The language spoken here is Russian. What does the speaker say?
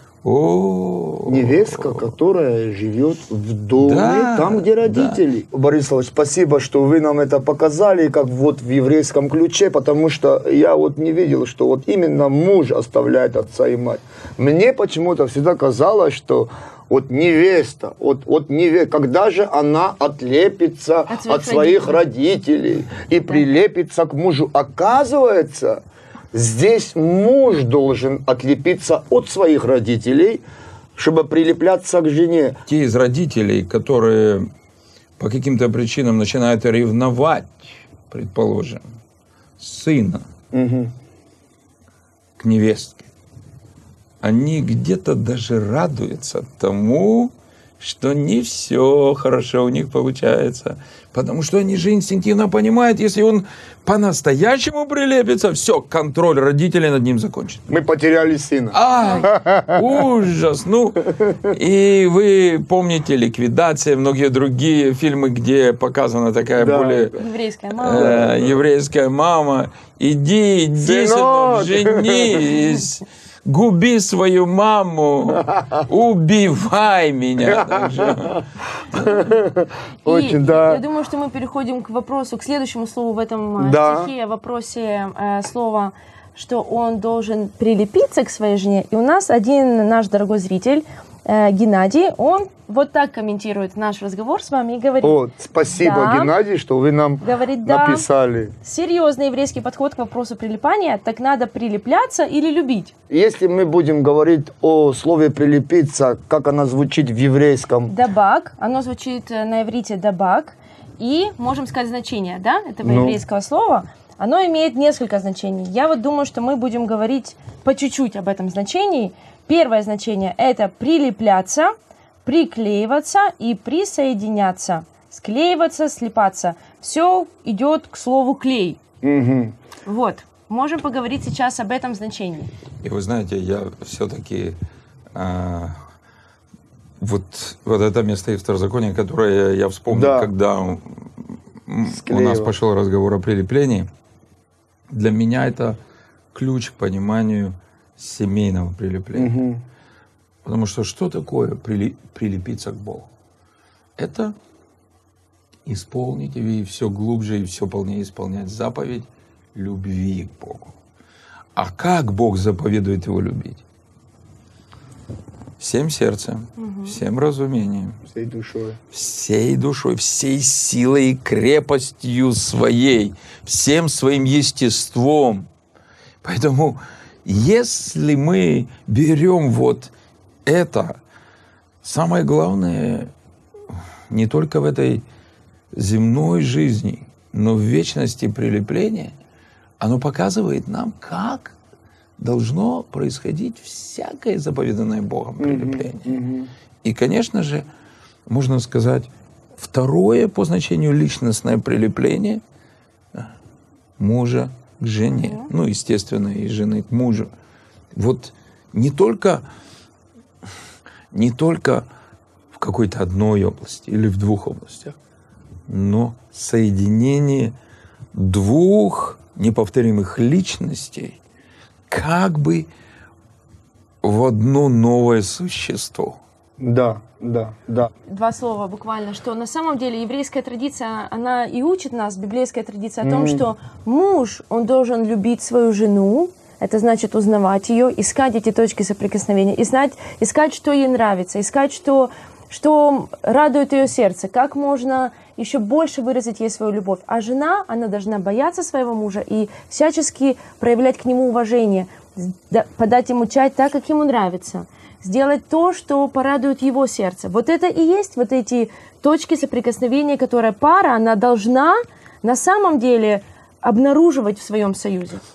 О, Невестка, которая живет в доме, Да, там, где да. родители. Борис Иванович, спасибо, что вы нам это показали, как вот в еврейском ключе, потому что я вот не видел, что вот именно муж оставляет отца и мать. Мне почему-то всегда казалось, что вот невеста, вот, вот неве... когда же она отлепится От от своих своих, родителей и прилепится к мужу. Оказывается, здесь муж должен отлепиться от своих родителей, чтобы прилепляться к жене. те из родителей, которые по каким-то причинам начинают ревновать, предположим, сына Мгм. к невестке, они где-то даже радуются тому, что не все хорошо у них получается. Потому что они же инстинктивно понимают, если он по-настоящему прилепится, все, контроль родителей над ним закончится. Мы потеряли сына. Ай, ужас. Ну, и вы помните «Ликвидация», многие другие фильмы, где показана такая Да. более Еврейская мама. э, еврейская мама. Иди, иди, сынок, Сынок. женись, губи свою маму, убивай меня. Очень, да. Я думаю, что мы переходим к вопросу, к следующему слову в этом э, стихе, в вопросе э, слова, что он должен прилепиться к своей жене. И у нас один наш дорогой зритель, Геннадий, он вот так комментирует наш разговор с вами и говорит, Вот, спасибо, Да. Геннадий, что вы нам говорит, да, написали. серьезный еврейский подход к вопросу прилипания, так надо прилепляться или любить. Если мы будем говорить о слове «прилепиться», как оно звучит в еврейском, Дабак, оно звучит э, на иврите дабак, и можем сказать значение, да, этого Ну. еврейского слова. Оно имеет несколько значений. Я вот думаю, что мы будем говорить по чуть-чуть об этом значении. Первое значение – это прилепляться, приклеиваться и присоединяться. Склеиваться, слипаться. Все идет к слову клей. Мгм. Вот. Можем поговорить сейчас об этом значении. И вы знаете, я все-таки вот, вот это место из второзакония, которое я вспомнил, Да. когда м, у нас пошел разговор о прилеплении, для меня это ключ к пониманию семейного прилепления. Мгм. Потому что что такое прили- прилепиться к Богу? Это исполнить и все глубже и все полнее исполнять заповедь любви к Богу. А как Бог заповедует его любить? Всем сердцем, всем разумением, Всей душой. всей душой, всей силой и крепостью своей, всем своим естеством. Поэтому, если мы берем вот это, самое главное, не только в этой земной жизни, но в вечности прилепления, оно показывает нам, как должно происходить всякое заповеданное Богом прилепление. И, конечно же, можно сказать, второе по значению личностное прилепление мужа к жене. Ну, естественно, и жены к мужу. Вот не только, не только в какой-то одной области или в двух областях, но соединение двух неповторимых личностей, как бы в одно новое существо. Да, да, да. Два слова буквально, что на самом деле еврейская традиция, она и учит нас, библейская традиция, о том, что муж, он должен любить свою жену, это значит узнавать ее, искать эти точки соприкосновения, и знать, искать, что ей нравится, искать, что, что радует ее сердце, как можно еще больше выразить ей свою любовь. А жена, она должна бояться своего мужа и всячески проявлять к нему уважение, да- подать ему чай так, как ему нравится, сделать то, что порадует его сердце. Вот это и есть вот эти точки соприкосновения, которые пара, она должна на самом деле обнаруживать в своем союзе.